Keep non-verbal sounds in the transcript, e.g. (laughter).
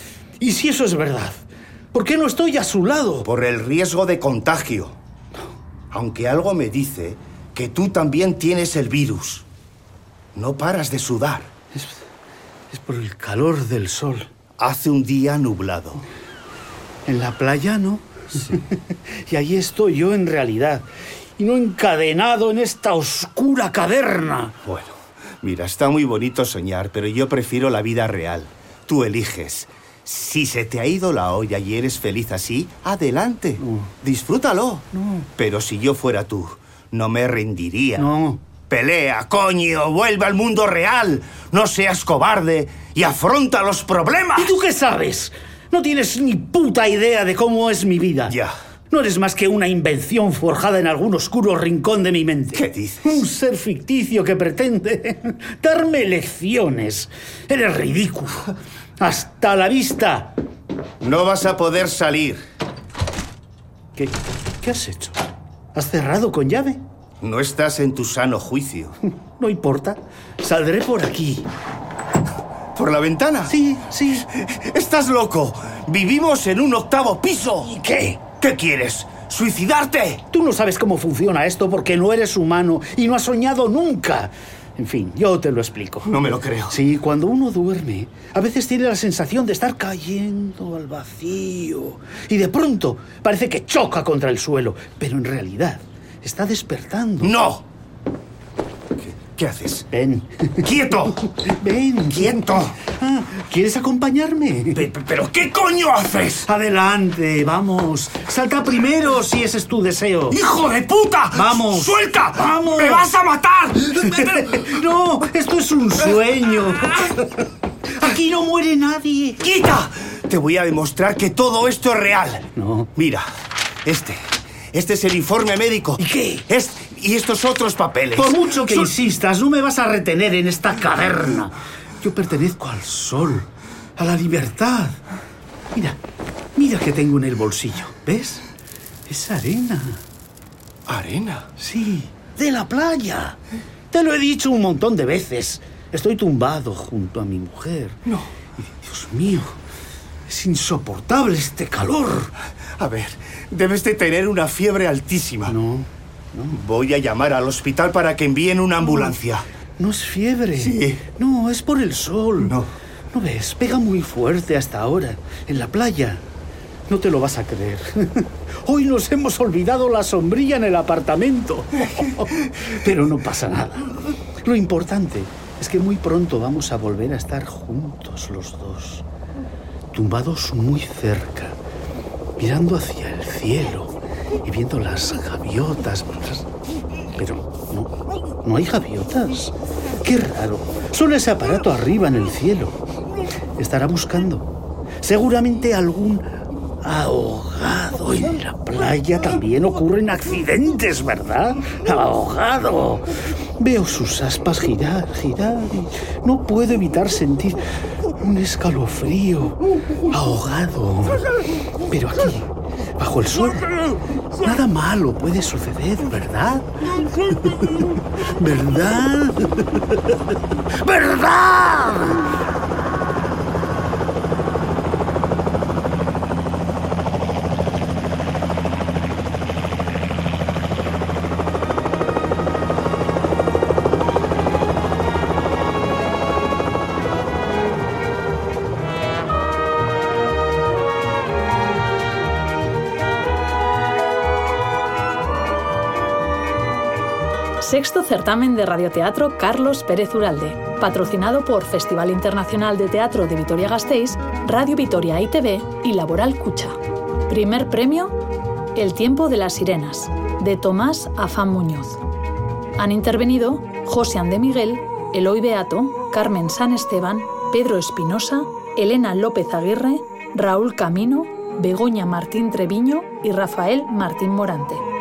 ¿Y si eso es verdad? ¿Por qué no estoy a su lado? Por el riesgo de contagio. Aunque algo me dice que tú también tienes el virus. No paras de sudar. Es, es por el calor del sol. Hace un día nublado. En la playa, ¿no? (laughs) y ahí estoy yo en realidad. Y no encadenado en esta oscura caverna. Bueno, mira, está muy bonito soñar, pero yo prefiero la vida real. Tú eliges. Si se te ha ido la olla y eres feliz así, adelante. No. Disfrútalo. No. Pero si yo fuera tú, no me rendiría. No. Pelea, coño, vuelve al mundo real. No seas cobarde y afronta los problemas. ¿Y tú qué sabes? No tienes ni puta idea de cómo es mi vida. Ya. No eres más que una invención forjada en algún oscuro rincón de mi mente. ¿Qué dices? Un ser ficticio que pretende (laughs) darme lecciones. Eres ridículo. Hasta la vista. No vas a poder salir. ¿Qué, qué has hecho? ¿Has cerrado con llave? No estás en tu sano juicio. No importa. Saldré por aquí. ¿Por la ventana? Sí, sí. ¡Estás loco! ¡Vivimos en un octavo piso! ¿Y qué? ¿Qué quieres? ¿Suicidarte? Tú no sabes cómo funciona esto porque no eres humano y no has soñado nunca. En fin, yo te lo explico. No me lo creo. Sí, cuando uno duerme, a veces tiene la sensación de estar cayendo al vacío. Y de pronto parece que choca contra el suelo, pero en realidad está despertando. ¡No! ¿Qué, qué haces? Ven, (laughs) ¡Quieto! ven. ¡Quieto! Ah, ¿Quieres acompañarme? Pe- pe- ¿Pero qué coño haces? Adelante, vamos. Salta primero si ese es tu deseo. (laughs) ¡Hijo de puta! Vamos. ¡Suelta! Vamos. ¡Me vas a matar! No, esto es un sueño. Aquí no muere nadie. ¡Quita! Te voy a demostrar que todo esto es real. No. Mira, este. Este es el informe médico. ¿Y qué? Es, y estos otros papeles. Por mucho que Son- insistas, no me vas a retener en esta caverna. Yo pertenezco al sol, a la libertad. Mira, mira que tengo en el bolsillo. ¿Ves? Es arena. Arena. Sí, de la playa. Te lo he dicho un montón de veces. Estoy tumbado junto a mi mujer. No. Y, Dios mío, es insoportable este calor. A ver, debes de tener una fiebre altísima. No, Voy a llamar al hospital para que envíen una ambulancia. no es fiebre. Sí. No, es por el sol. No. ¿No ves? Pega muy fuerte hasta ahora, en la playa. No te lo vas a creer. (laughs) Hoy nos hemos olvidado la sombrilla en el apartamento. (laughs) Pero no pasa nada. Lo importante es que muy pronto vamos a volver a estar juntos los dos. Tumbados muy cerca, mirando hacia el cielo y viendo las gaviotas. Pero no, no hay gaviotas. Qué raro. Solo ese aparato arriba en el cielo. Estará buscando. Seguramente algún ahogado en la playa también ocurren accidentes, ¿verdad? Ahogado. Veo sus aspas girar, girar y no puedo evitar sentir un escalofrío. Ahogado. Pero aquí, bajo el suelo, nada malo puede suceder, ¿verdad? ¿Verdad? ¿Verdad? Sexto certamen de radioteatro Carlos Pérez Uralde, patrocinado por Festival Internacional de Teatro de Vitoria-Gasteiz, Radio Vitoria ITV y Laboral Cucha. Primer premio, El tiempo de las sirenas, de Tomás Afán Muñoz. Han intervenido José Andé Miguel, Eloy Beato, Carmen San Esteban, Pedro Espinosa, Elena López Aguirre, Raúl Camino, Begoña Martín Treviño y Rafael Martín Morante.